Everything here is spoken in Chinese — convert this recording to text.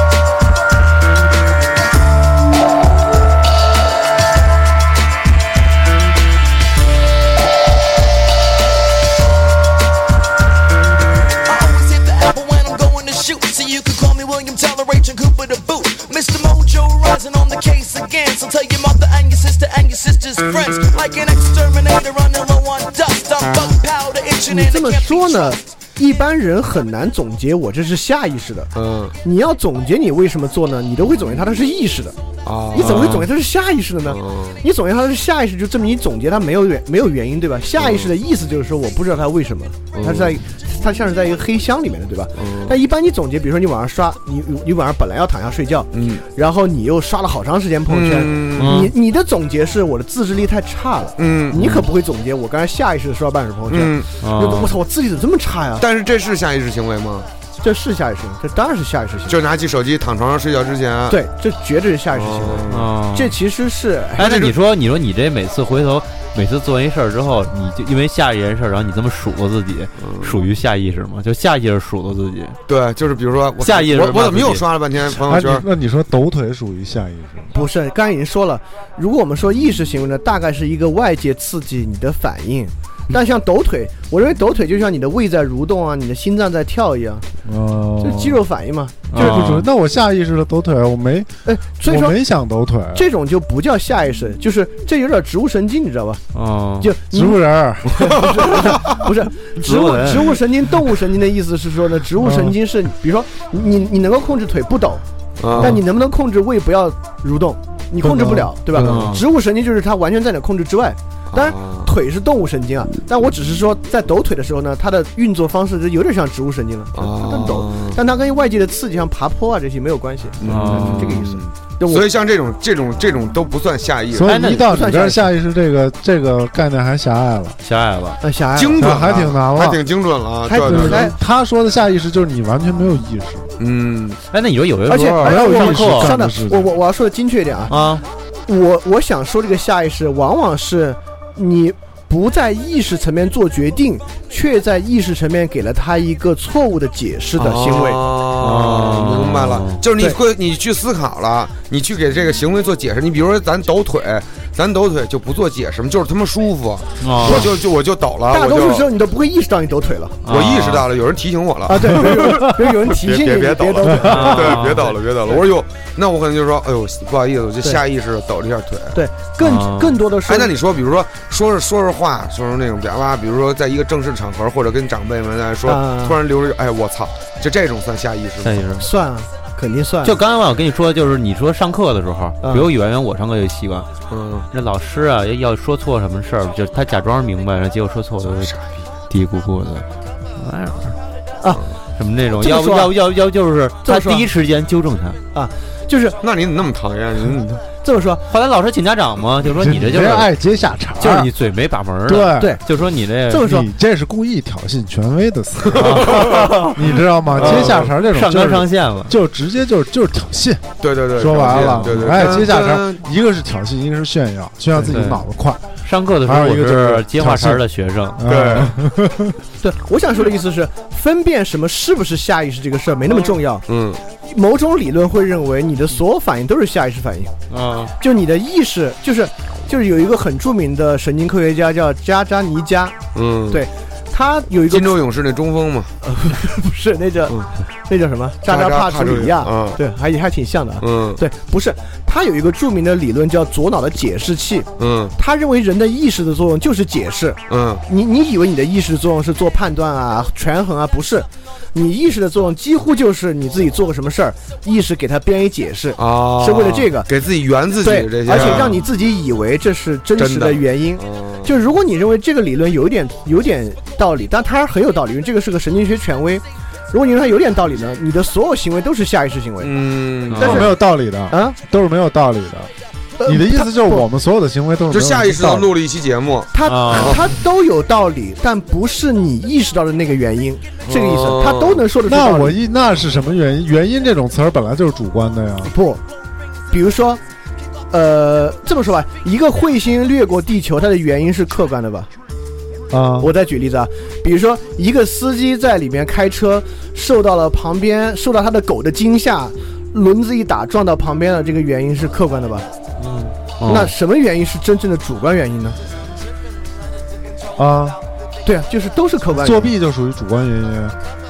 I always hit the apple when I'm going to shoot. So you can call me William Teller, Rachel Cooper the boot. Mr. Mojo rising on the case again. So tell your mother and your sister and your sister's friends. Like an exterminator running low on dust. I'm bug powder itching 你 and 这 I 么 can't be 说呢 trusted.，一般人很难总结我这是下意识的。嗯你要总结你为什么做呢？你都会总结它，它是意识的。啊你怎么会总结它是下意识的呢？哦你总结它是下意识，就证明你总结它没有原没有原因，对吧？下意识的意思就是说我不知道它为什么，它是在它像是在一个黑箱里面的，对吧？但一般你总结，比如说你晚上刷你你晚上本来要躺下睡觉，嗯然后你又刷了好长时间朋友圈，嗯嗯你你的总结是我的自制力太差了，嗯你可不会总结我刚才下意识的刷半小时朋友圈。嗯，啊我我操！我自己怎么这么差呀？但是这是下意识行为吗？这是下意识，这当然是下意识行为。就拿起手机躺床上睡觉之前，啊对，这绝对是下意识行为。哦，啊这其实是哎，那这你种说，你说你这每次回头，每次做完一事儿之后，你就因为下一件事儿，然后你这么数落自己，嗯属于下意识吗？就下意识数落自己，对，就是比如说我下意识我我怎么骂自又己刷了半天朋哎，友你圈？那你说抖腿属于下意识吗？不是？刚才已经说了，如果我们说意识行为呢，大概是一个外界刺激你的反应。但像抖腿，我认为抖腿就像你的胃在蠕动啊，你的心脏在跳一样，哦，就是肌肉反应嘛。这不属于啊。那我下意识的抖腿，我没哎，所以我说没想抖腿，这种就不叫下意识，就是这有点植物神经，你知道吧？哦，就植物人儿， 不是植植物物人植物神经、动物神经的意思是说呢，植物神经是比如说你你能够控制腿不抖，啊但你能不能控制胃不要蠕动？你控制不了，对吧不能？植物神经就是它完全在你的控制之外。当然，啊腿是动物神经啊，但我只是说，在抖腿的时候呢，它的运作方式就有点像植物神经了，啊它它抖，但它跟外界的刺激，像爬坡啊这些没有关系，哦这个意思。就啊所我以像这种这种这种都不算下意识，所哎那以一到你这儿下意识这个这个概念还狭隘了，狭隘了。呃狭隘了，精准了还挺难了还挺精准了啊。还对就对是对哎他说的下意识就是你完全没有意识，嗯，哎，那你说有的而且时候而且还有我意识上真的的事，情我我我要说的精确一点啊，啊，我我想说这个下意识，往往是你不在意识层面做决定，却在意识层面给了他一个错误的解释的行为。啊嗯哦，明白了，就是你对会你去思考了，你去给这个行为做解释。你比如说咱抖腿，咱抖腿就不做解释嘛，就是他妈舒服，啊我就就我就抖了，哦大多我数就时候你都不会意识到你抖腿了我意识到了，有人提醒我了啊！。对，比如有比如 有人提醒你，别你别别抖抖了腿。啊 对，别抖了，别抖了。我说哟，那我可能就说，哎呦，不好意思，我就下意识地抖了一下腿。对，更更多的是哎，那你说，比如说说着说着话，说说那种表哇，比如说在一个正式场合，或者跟长辈们在说，啊突然流着，哎，我操，就这种算下意识吗？下意识。算啊，肯定算啊。就刚才我跟你说，就是你说上课的时候，嗯比如语文我上课有习惯，嗯，那老师啊要要说错什么事儿，就是他假装明白了，结果说错，我就会傻逼，嘀嘀咕咕的，玩意儿啊，什么那种，这么要不说啊要不要不要不就是这他么说啊第一时间纠正他。就是那你怎么那么讨厌？你这么说，后来老师请家长嘛，就说你这就是人爱接下茬儿，就是你嘴没把门儿，，啊啊对对就说你这这么说你这是故意挑衅权威的词， 你知道吗？接下茬儿这种上就纲是上线了。就直接就是就是挑衅，对对对，说白了对对，，哎，对接下茬儿嗯一个是挑衅，一个是炫耀，炫耀自己对脑子快，上课的时候还有我一个就是是接话茬儿的学生，对嗯，对我想说的意思是，分辨什么是不是下意识这个事儿没那么重要。嗯，某种理论会认为你的所有反应都是下意识反应。啊就你的意识，就是就是有一个很著名的神经科学家叫加扎尼加，嗯，对他有一个金嗯州勇士那中锋嘛，不是那叫、那叫什么扎扎帕楚里亚，嗯对，还还挺像的啊。嗯对，不是，他有一个著名的理论叫左脑的解释器。嗯他认为人的意识的作用就是解释。嗯你你以为你的意识作用是做判断啊、权衡啊？不是，你意识的作用几乎就是你自己做个什么事儿，意识给他编一解释，啊，是为了这个给自己圆自己对的这，些，啊而且让你自己以为这是真真实的的原因。嗯就如果你认为这个理论有一点有点道理，但它很有道理，因为这个是个神经学权威。如果你认为它有点道理呢，你的所有行为都是下意识行为、嗯，都是没有道理的，啊。都是没有道理的。呃你的意它思就是不我们所有的行为都是就没有下意识道的理录了一期节目，它啊它都有道理，但不是你意识到的那个原因，这个意思哦，它都能说得出那道我理。一那是什么原因？原因这种词儿本来就是主观的呀。不，比如说，呃，这么说吧，一个彗星掠过地球，它的原因是客观的吧？啊，我再举例子啊，比如说一个司机在里面开车，受到了旁边受到他的狗的惊吓，轮子一打撞到旁边了，这个原因是客观的吧？嗯那什么原因是真正的主观原因呢？啊，对啊，就是都是客观原因作。弊就属于主观原因。